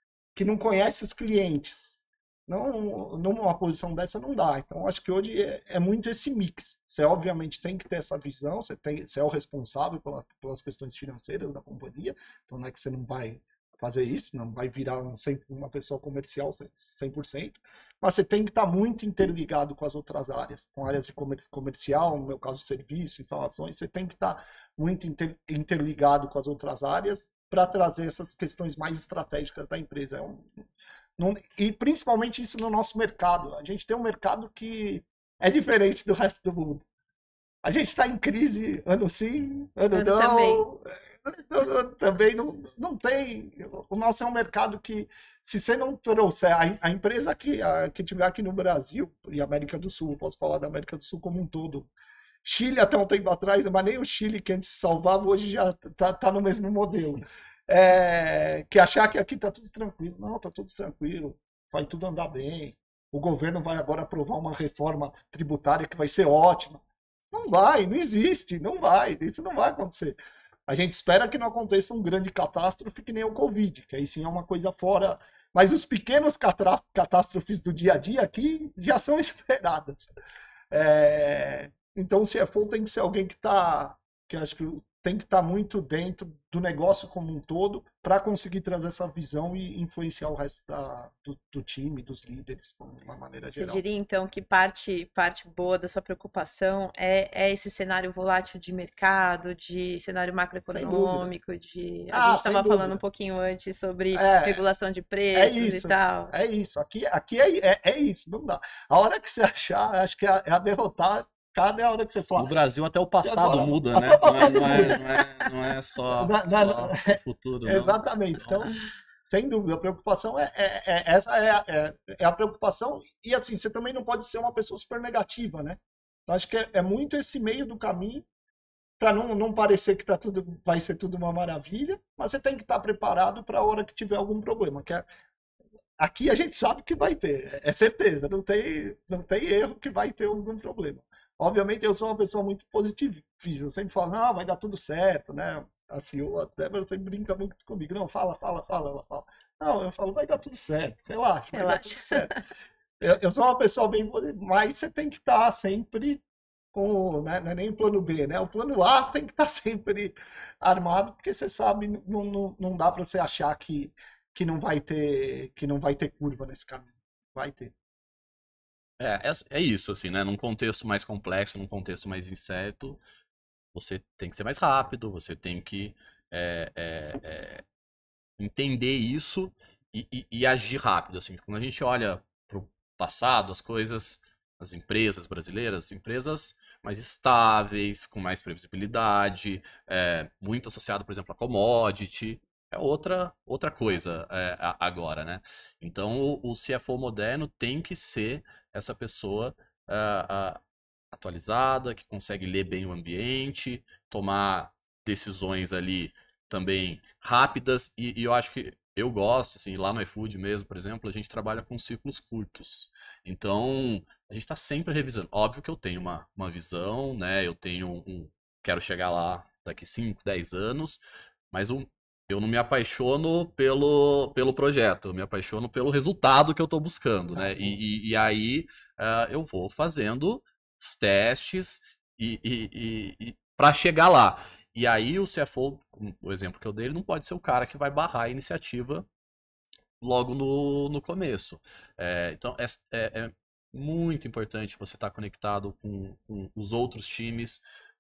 que não conhece os clientes. Não, numa posição dessa não dá. Então, acho que hoje é, é, muito esse mix. Você, obviamente, tem que ter essa visão, você, tem, você é o responsável pela, pelas questões financeiras da companhia, então não é que você não vai fazer isso, não vai virar um, uma pessoa comercial 100%, mas você tem que estar muito interligado com as outras áreas, com áreas de comer, comercial, no meu caso, serviço, instalações, você tem que estar muito inter, interligado com as outras áreas para trazer essas questões mais estratégicas da empresa. É um, não, e principalmente isso no nosso mercado. A gente tem um mercado que é diferente do resto do mundo. A gente está em crise ano sim, ano, ano não. Também, também não, não tem. O nosso é um mercado que, se você não trouxer a, a empresa que, a, que tiver aqui no Brasil e América do Sul, posso falar da América do Sul como um todo. Chile até um tempo atrás, mas nem o Chile que antes salvava hoje já está tá no mesmo modelo. É, que achar que aqui está tudo tranquilo. Não, está tudo tranquilo, vai tudo andar bem. O governo vai agora aprovar uma reforma tributária que vai ser ótima. Não vai, não existe, não vai, isso não vai acontecer. A gente espera que não aconteça um grande catástrofe que nem o Covid, que aí sim é uma coisa fora. Mas os pequenos catástrofes do dia a dia aqui já são esperadas. É... Então o CFO tem que ser alguém que está. Que acho que tem que estar tá muito dentro do negócio como um todo para conseguir trazer essa visão e influenciar o resto da, do, do, time, dos líderes, de uma maneira Você geral. Você diria, então, que parte, parte boa da sua preocupação é, é esse cenário volátil de mercado, de cenário macroeconômico, de... A ah, gente estava falando um pouquinho antes sobre é, regulação de é preços é isso, e tal. É isso, aqui, aqui é, é, é, isso, não dá. A hora que você achar, acho que é, é a derrotar cada hora que você fala. No Brasil até o passado agora, muda, né? Passado não, é, muda. Não, é, não, é, só, não, só o futuro. Exatamente. Então, sem dúvida, a preocupação é, é, é essa é a, é, é, a preocupação. E assim, você também não pode ser uma pessoa super negativa, né? Então, acho que é, é muito esse meio do caminho para não, não parecer que tá tudo, vai ser tudo uma maravilha, mas você tem que estar tá preparado para a hora que tiver algum problema. Que é, aqui a gente sabe que vai ter, é certeza, não tem, não tem erro que vai ter algum problema. Obviamente, eu sou uma pessoa muito positiva. Eu sempre falo, não, vai dar tudo certo, né? Assim, o Débora sempre brinca muito comigo. Não, fala, fala, fala. Ela fala. Não, eu falo, vai dar tudo certo. Relaxa, vai Relaxa. dar tudo certo. eu, eu, sou uma pessoa bem... Mas você tem que estar sempre com... Né? Não é nem o plano B, né? O plano A tem que estar sempre armado, porque você sabe, não, não, não dá para você achar que, que, não vai ter, que não vai ter curva nesse caminho. Vai ter. É, é, é, isso, assim, né? Num contexto mais complexo, num contexto mais incerto, você tem que ser mais rápido, você tem que é, é, entender isso e, e, e, agir rápido, assim. Quando a gente olha para o passado, as coisas, as empresas brasileiras, empresas mais estáveis, com mais previsibilidade, muito associado, por exemplo, a commodity, é outra, outra coisa agora, né? Então, o, o CFO moderno tem que ser essa pessoa uh, uh, atualizada, que consegue ler bem o ambiente, tomar decisões ali também rápidas. E, e eu acho que eu gosto, assim, lá no iFood mesmo, por exemplo, a gente trabalha com ciclos curtos. Então, a gente está sempre revisando. Óbvio que eu tenho uma, uma visão, né? Eu tenho um. Quero chegar lá daqui 5, 10 anos, mas um, Eu não me apaixono pelo, pelo projeto, eu me apaixono pelo resultado que eu estou buscando, né? E, e, e aí uh, eu vou fazendo os testes e, e, e para chegar lá. E aí o CFO, o exemplo que eu dei, ele não pode ser o cara que vai barrar a iniciativa logo no, no começo. É, então é, é, é, muito importante você estar tá conectado com, com os outros times,